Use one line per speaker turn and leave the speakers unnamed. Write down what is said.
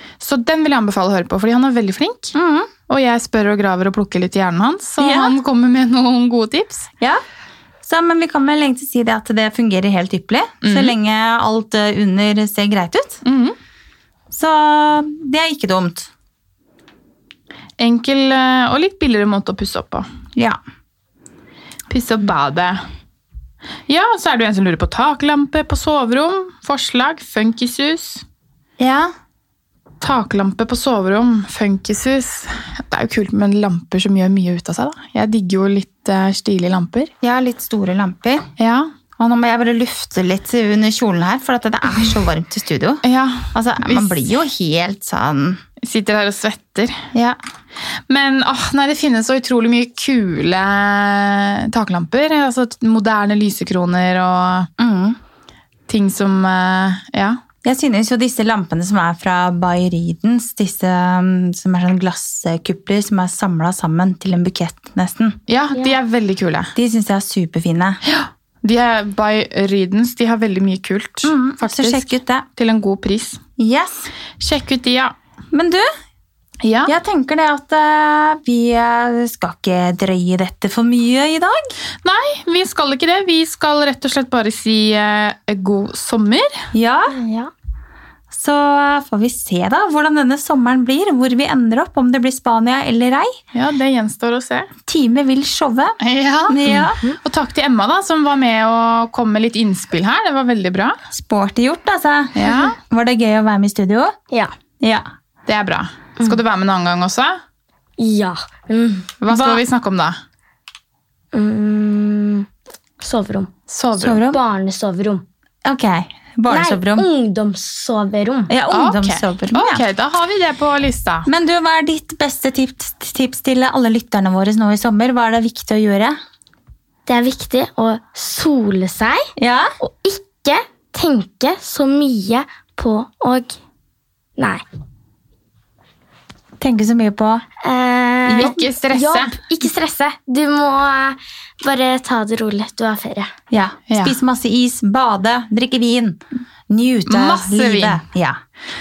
Så den vil jeg anbefale å høre på, fordi han er veldig flink.
Mhm.
Og jeg spør og graver og plukker litt i hjernen hans, så
Ja.
han kommer med noen gode tips.
Ja. Så, men vi kan vel egentlig si det at det fungerer helt ypperlig. Så lenge alt eh, under ser greit ut.
Mhm.
Så det er ikke dumt.
Enkel eh, og litt billigere måte å pusse opp på.
Ja.
Pisse opp badet. Ja, så er det jo en som lurer på taklampe på soverom. Forslag funkishus.
Ja.
Taklampe på soverom, funkishus. Det er jo kult med lamper som gjør mye ut av seg, da. Jeg digger jo litt eh, stilige lamper.
Jeg har litt store lamper.
Ja.
Og nå må jeg bare lufte litt under kjolen her, for at det er så varmt i studio.
ja.
Altså,
Hvis-
man blir jo helt sånn
Sitter her og svetter.
Ja.
Men åh, nei, det finnes så utrolig mye kule eh, taklamper. Altså moderne lysekroner og
Mm.
ting som eh, Ja.
Jeg synes jo disse lampene som er fra Bayridens, disse um, som er sånn glasskupler som er samla sammen til en bukett, nesten,
Ja, de er veldig kule.
de syns jeg er superfine.
De er by Rydens. De har veldig mye kult,
Mm, så
faktisk.
sjekk ut det.
Til en god pris.
Yes.
Sjekk ut de, ja.
Men du,
Ja,
jeg tenker det at eh, vi eh, skal ikke drøye dette for mye i dag.
Nei, vi skal ikke det. Vi skal rett og slett bare si eh, god sommer.
Ja,
ja.
Så eh, får vi se da hvordan denne sommeren blir, hvor vi ender opp, om det blir Spania eller ei.
Ja, det gjenstår å se.
Time vil showe.
Ja.
Ja.
Og takk til Emma, da, som var med og kom med litt innspill her. Det var veldig bra.
Sporty gjort, altså.
Ja.
Var det gøy å være med i studio?
Ja.
Ja.
Det er bra.
Mm.
Skal du være med en annen gang også?
Ja. Mm.
Hva
Hva-
skal vi snakke om da?
Mm. Soverom.
Soverom.
Soverom?
Barnesoverom.
Ok. Barnesoverom. Ah,
Nei, ungdomssoverom.
Ja,
Ok.
ungdomssoverom. Ja.
ok, da har vi det på lista.
Men du, hva er ditt beste tips, tips til alle lytterne våre nå i sommer? Hva er det viktig å gjøre?
Det er viktig å sole seg
Ja.
og ikke ikke tenke så mye på og Nei.
Tenke så mye på
Eh,
Ikke stresse.
Jobb. Ikke stresse. Du må eh, bare ta det rolig. Du har ferie.
ja,
Ja.
spise masse is, bade, drikke vin. Nyte
Masse
livet.
vin.
Ja.